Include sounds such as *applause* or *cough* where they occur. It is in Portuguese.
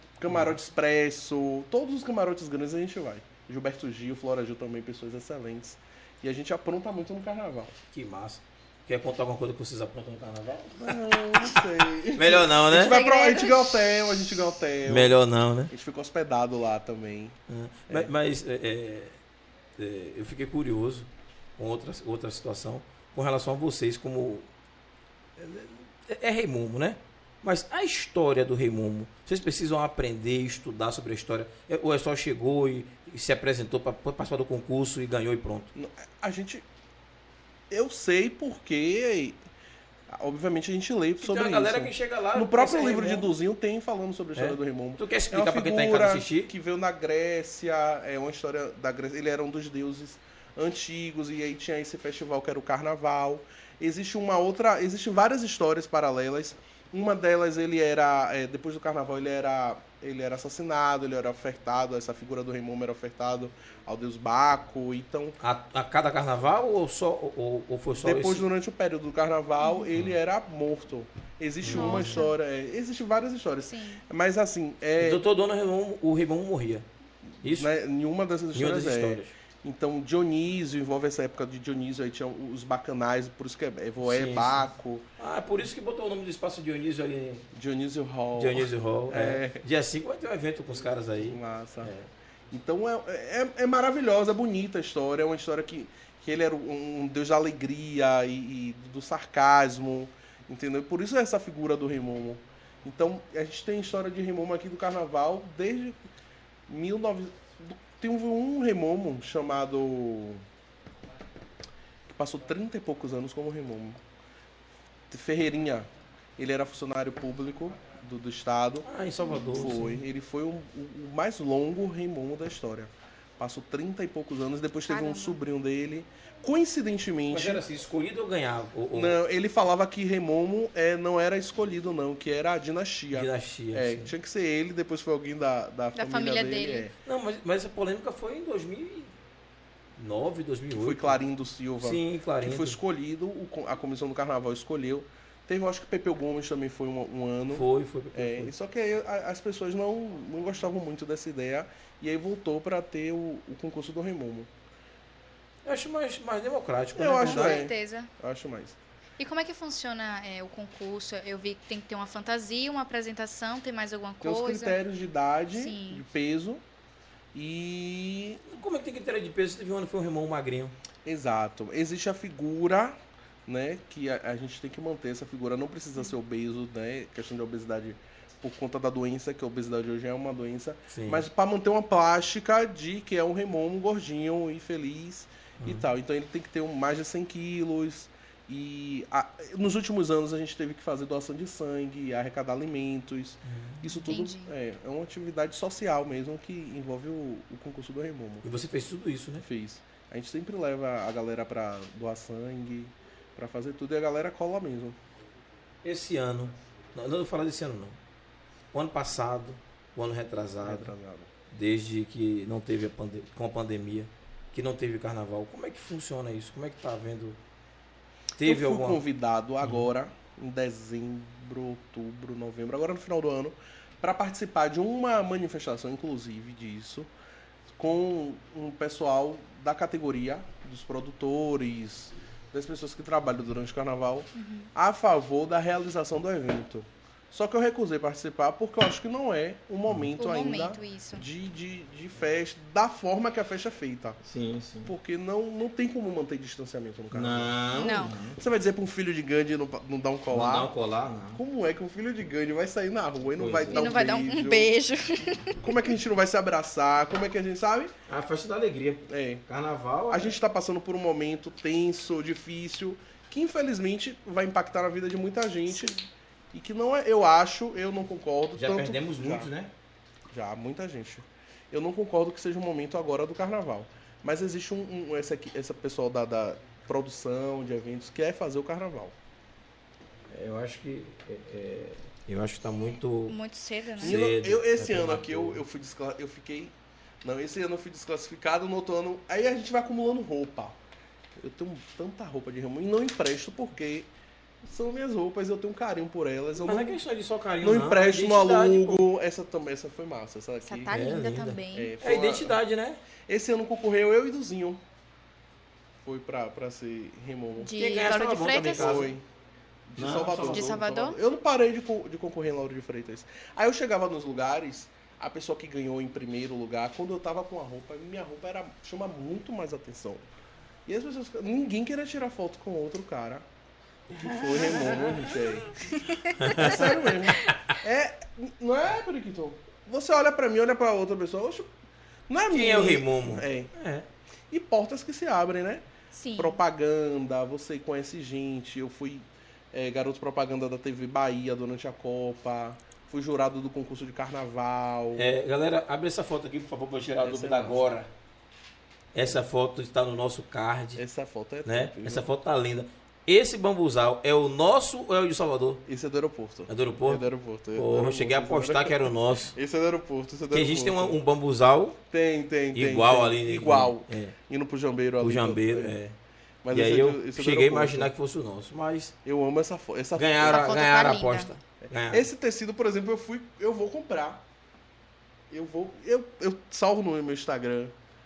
Camarote Expresso, todos os camarotes grandes a gente vai. Gilberto Gil, Flora Gil também, pessoas excelentes. E a gente apronta muito no carnaval. Que massa. Quer contar alguma coisa que vocês apontam no carnaval? Não, não *laughs* sei. Melhor não, A gente, né? vai pra, a gente ganha hotel, a gente ganha hotel. Melhor não, né? A gente fica hospedado lá também. Mas, mas, é, é, é, eu fiquei curioso com outra, outra situação com relação a vocês como. É, é Rei Momo, né? Mas a história do Rei Momo, vocês precisam aprender e estudar sobre a história? É, Ou é só chegou e, e se apresentou para participar do concurso e ganhou e pronto? A gente. Eu sei porque. Obviamente a gente lê sobre tem uma galera isso. que chega lá. No próprio esse livro de Rei Momo. Duzinho tem falando sobre a história É? do Raimundo. Tu quer É explicar uma para quem tá em casa figura assistir? que veio na Grécia, é uma história da Grécia. Ele era um dos deuses antigos e aí tinha esse festival que era o Carnaval. Existe uma outra, existem várias histórias paralelas. Uma delas ele era é, depois do Carnaval ele era ele era assassinado, ele era ofertado, essa figura do Raimundo era ofertado ao deus Baco. Então A, a cada carnaval ou, só, ou, ou foi só depois, esse? Uhum. durante o período do carnaval, ele era morto. Existe uma Nossa. história, é, existe várias histórias. Sim. Mas assim, é, Doutor Dono, Rei Momo- o Rei Momo morria. Isso? né, nenhuma dessas Nenhuma histórias das é. histórias. Então, Dionísio envolve essa época de Dionísio, aí tinha os bacanais, por isso que é Evoé, Sim, sim. Baco, Ah, por isso que botou o nome do espaço Dionísio ali. Dionísio Hall. Dionísio Hall. é. Dia 5 vai ter um evento com os caras aí. Massa. É. Então é, é, é maravilhosa, é bonita a história. É uma história que, que ele era um, um deus da alegria e, e do sarcasmo, entendeu? Por isso é essa figura do Rei Momo. Então a gente tem história de Rei Momo aqui do carnaval desde 19... do- Tem um um Rei Momo chamado. que passou 30 e poucos anos como Rei Momo. Ferreirinha. Ele era funcionário público do- do estado. Ah, em Salvador. Foi. sim. Ele foi o, o- o mais longo rei Momo da história. Passou 30 e poucos anos, depois teve um Caramba. sobrinho dele. Mas Coincidentemente, era um assim, escolhido ou ganhava? Ou, ou não, ele falava que rei Momo é, não era escolhido, não, que era a dinastia. dinastia? É, assim. tinha que ser ele, depois foi alguém da, da, Da família, família dele. dele. Não, mas, mas essa polêmica foi em 2009, é. 2008. Foi Clarindo Silva, Sim, que Clarindo. foi escolhido, o co- a comissão do carnaval escolheu. Teve, eu acho que Pepeu Gomes também foi um, um ano. Foi, foi. foi, É, foi. só que aí a- as pessoas não, não gostavam muito dessa ideia e aí voltou para ter o, o concurso do Remomo. Eu acho mais, mais democrático. Eu né? acho, Com Verdade. é. certeza. Eu acho mais. E como é que funciona é, o concurso? Eu vi que tem que ter uma fantasia, uma apresentação, tem mais alguma Tem os coisa? critérios de idade, Sim. de peso e. Como é que tem critério de peso? Teve um ano que foi um irmão magrinho. Exato. Existe a figura, né? Que a, a gente tem que manter essa figura. Não precisa ser obeso, né? Questão de obesidade por conta da doença, que a obesidade hoje é uma doença. Sim. Mas para manter uma plástica de que é um remomo gordinho e feliz Hum. e Uhum. tá- tal. Então ele tem que ter um, mais de 100 quilos. E a- nos últimos anos a gente teve que fazer doação de sangue, arrecadar alimentos. Isso tudo Entendi. é, é uma atividade social mesmo que envolve o, o concurso do remomo. E você fez tudo isso, né? Fiz. A gente sempre leva a galera pra doar sangue, pra fazer tudo, e a galera cola mesmo. Esse ano. Não, não vou falar desse ano, não. O ano passado, o ano retrasado. Retrasado. desde que não teve a pande- com a pandemia, que não teve carnaval. Como é que funciona isso? Como é que tá vendo? Teve eu fui alguma convidado agora, em dezembro, outubro, novembro, agora no final do ano, para participar de uma manifestação, inclusive, disso, com um pessoal da categoria, dos produtores, das pessoas que trabalham durante o carnaval, Uhum. a favor da realização do evento. Só que eu recusei participar porque eu acho que não é o momento O ainda momento, isso. de, de, de festa, da forma que a festa é feita. Sim, sim. Porque não, não tem como manter distanciamento no carnaval. Não. Não. Você vai dizer pra um filho de Gandhi não, pa- não dar um Não colar? dá um colar, não. Como é que um filho de Gandhi vai sair na rua e Pois não vai é. E dar não um vai dar beijo? um beijo. Como é que a gente não vai se abraçar? Como é que a gente sabe? A festa da alegria. É. Carnaval. A gente tá passando por um momento tenso, difícil, que infelizmente vai impactar na vida de muita gente. E que não é, eu acho, eu não concordo. Já tanto- perdemos já, muitos, né? Já, muita gente. Eu não concordo que seja o momento agora do carnaval. Mas existe um, um- essa, aqui- essa pessoal da, da produção de eventos quer fazer o carnaval. Eu acho que. é, é, eu acho que tá muito. Muito cedo, né? Sim. Eu- eu, esse é ano aqui eu, prematuro. eu fui descla- eu fiquei. Não, esse ano eu fui desclassificado, no outro ano. Aí a gente vai acumulando roupa. Eu tenho tanta roupa de Ramon e não empresto porque são minhas roupas, eu tenho um carinho por elas. Eu Mas não, não é questão de só carinho. não é empresto, não identidade, pô. alugo. Essa também, essa foi massa. Essa Essa aqui. tá É, linda, linda. também. É, É a foi uma- identidade, né? Esse ano concorreu eu e Duzinho. Foi pra, pra ser Ramon. Quem De ganha Lauro essa de é uma bomba Freitas. também, cara. Foi. De Não, Salvador. Salvador. De Salvador? Eu não parei de, co- de concorrer em Lauro de Freitas. Aí eu chegava nos lugares, a pessoa que ganhou em primeiro lugar, quando eu tava com a roupa, minha roupa era chama muito mais atenção. E as pessoas. Ninguém queria tirar foto com outro cara. Que foi *laughs* Remono, gente. aí. É sério mesmo. É, não é, Periquito? Você olha pra mim, olha pra outra pessoa. oxe, não é Quem é o mim. Rei Momo? É. É. E portas que se abrem, né? Sim. propaganda, você conhece gente. Eu fui é, garoto propaganda da TV Bahia durante a Copa, fui jurado do concurso de carnaval. É, galera, abre essa foto aqui, por favor, para eu tirar a Essa dúvida é massa. agora. Essa foto está no nosso card, Essa foto é né? top, viu? Essa foto tá linda. Esse bambuzal é o nosso ou é o de Salvador? Esse é do aeroporto. É do É do aeroporto? aeroporto. é do Porra, eu aeroporto, cheguei a esse é do apostar que era o *laughs* nosso. aeroporto. Esse é do aeroporto, esse é do Porque a gente tem um, aeroporto. um bambuzal Tem, tem, tem. igual tem. ali. né? Igual. É, Indo pro Jambeiro ali. o jambeiro, todo. é. Mas e esse aí é do- eu esse é do cheguei a aeroporto. imaginar que fosse o nosso, mas Eu amo essa foto. Essa fo- ganharam, Essa a- foto ganharam tá a linda. aposta. Ganharam. Esse tecido, por exemplo, eu fui, eu vou comprar. Eu vou, eu, eu salvo no meu Instagram